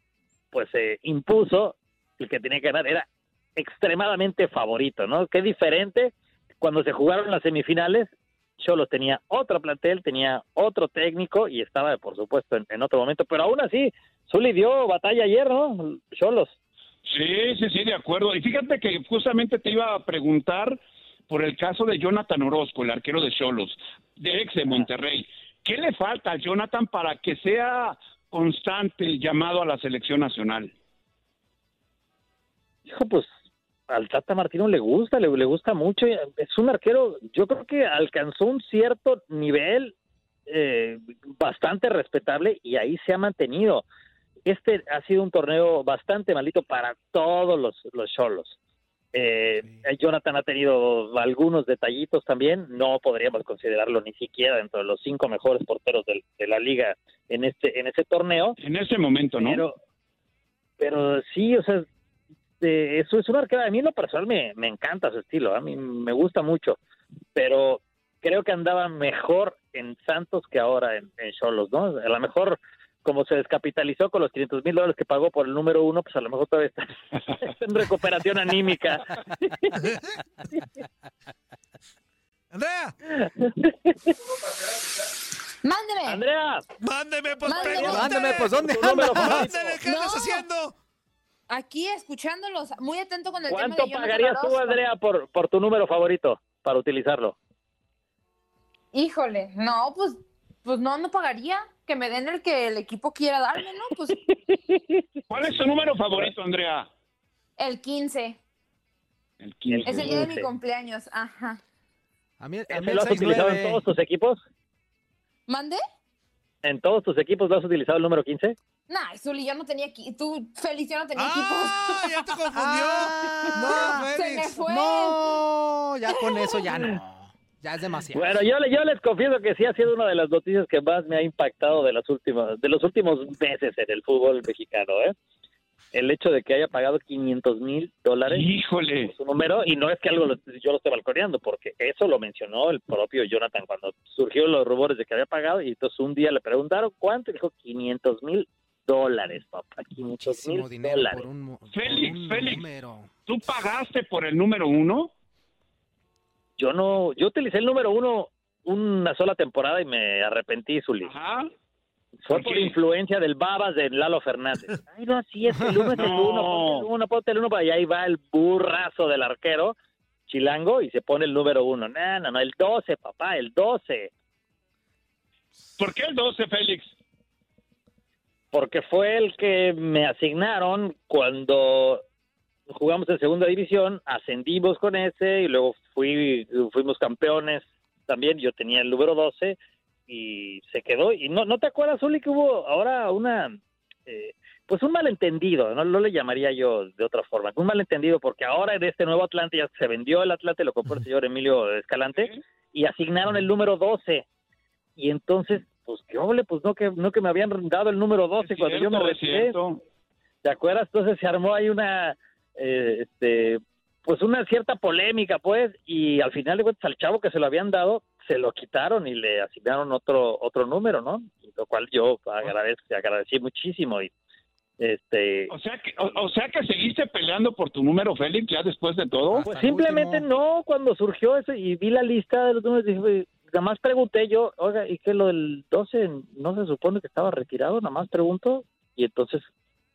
pues se impuso el que tenía que ganar. Era extremadamente favorito, ¿no? Qué diferente cuando se jugaron las semifinales. Cholos tenía otro plantel, tenía otro técnico y estaba, por supuesto, en, en otro momento. Pero aún así, Zuli dio batalla ayer, ¿no? Cholos. Sí, sí, sí, de acuerdo. Y fíjate que justamente te iba a preguntar por el caso de Jonathan Orozco, el arquero de Cholos, de ex de Monterrey. ¿Qué le falta a Jonathan para que sea constante el llamado a la selección nacional? Hijo, pues al Tata Martino le gusta, le, le gusta mucho. Es un arquero, yo creo que alcanzó un cierto nivel eh, bastante respetable y ahí se ha mantenido. Este ha sido un torneo bastante malito para todos los los cholos. Eh, Jonathan ha tenido algunos detallitos también. No podríamos considerarlo ni siquiera dentro de los cinco mejores porteros del- de, la liga en este en ese torneo. En ese momento, ¿no? Pero, pero sí, o sea, eh, eso es una arquera. A mí en lo personal me, me encanta su estilo, a mí me gusta mucho, pero creo que andaba mejor en Santos que ahora en Cholos, ¿no? A lo mejor como se descapitalizó con los 500 mil dólares que pagó por el número uno, pues a lo mejor todavía está en recuperación anímica. Andrea, Mándeme. Andrea, mándeme, pues Mándeme. pregúntale. Mándame, pues, ¿dónde Tu número anda? favorito. Mándale, ¿qué No. estás haciendo? Aquí escuchándolos, muy atento con el tema de ¿cuánto Jonathan pagarías tú, Orozco. Andrea, por, por tu número favorito para utilizarlo? Híjole, no, pues, pues no, no pagaría. Que me den el que el equipo quiera darme, ¿no? Pues ¿Cuál es tu número favorito, Andrea? el 15. El Es el día de mi 15. cumpleaños. Ajá. A mí, a mí ¿Ese el ¿Lo has utilizado en 6-9. todos tus equipos? ¿Mandé? ¿En todos tus equipos lo has utilizado el número 15? Nah, Zuli, yo no tenía equipo. Tú, Félix, yo no tenía ¡Ah! ¡Ya te confundió! ¡No, Ah, equipo. Se me Félix! fue. No, ya con eso ya no. Ya es demasiado. Bueno, yo, le- yo les confieso que sí ha sido una de las noticias que más me ha impactado de, las últimas, de los últimos meses en el fútbol mexicano, ¿eh? El hecho de que haya pagado 500 mil dólares Híjole. por su número, y no es que algo lo- yo lo esté balconeando, porque eso lo mencionó el propio Jonathan cuando surgieron los rumores de que había pagado, y entonces un día le preguntaron cuánto, y dijo 500 mil dólares, papá, 500 mil Muchísimo dinero dólares. por un, mu- por Félix, un Félix. número. ¿Tú pagaste por el número uno? Yo no, yo utilicé el número uno una sola temporada y me arrepentí, Zuli. Ajá. Fue ¿Por por qué? influencia del Babas de Lalo Fernández. Ay, no, así es, el uno es el No. uno, ponte el uno, ponte el uno, para allá ahí va el burrazo del arquero, Chilango, y se pone el número uno. No, no, no, el 12, papá, el 12. ¿Por qué el 12, Félix? Porque fue el que me asignaron cuando jugamos en segunda división, ascendimos con ese y luego fui, fuimos campeones también, yo tenía el número 12 y se quedó. Y no, ¿no te acuerdas, Uli, que hubo ahora una, eh, pues un malentendido, no, no le llamaría yo de otra forma, un malentendido porque ahora en este nuevo Atlante ya se vendió el Atlante, lo compró el señor Emilio Escalante y asignaron el número 12. Y entonces, pues qué ole, pues no que, no que me habían dado el número 12 Es cuando yo me cierto, es retiré. cierto. ¿Te acuerdas? Entonces se armó ahí una, eh, este, pues una cierta polémica, pues, y al final de cuentas al chavo que se lo habían dado, se lo quitaron y le asignaron otro otro número, ¿no? Y Lo cual yo agradezco, agradecí muchísimo y, este, O sea, que, o, o sea que seguiste peleando por tu número, Félix, ya después de todo. pues hasta el simplemente último. no, cuando surgió eso y vi la lista de los números, dije, "Uy", nada más pregunté yo, oiga, ¿y que lo del 12 no se supone que estaba retirado? Nada más pregunto. Y entonces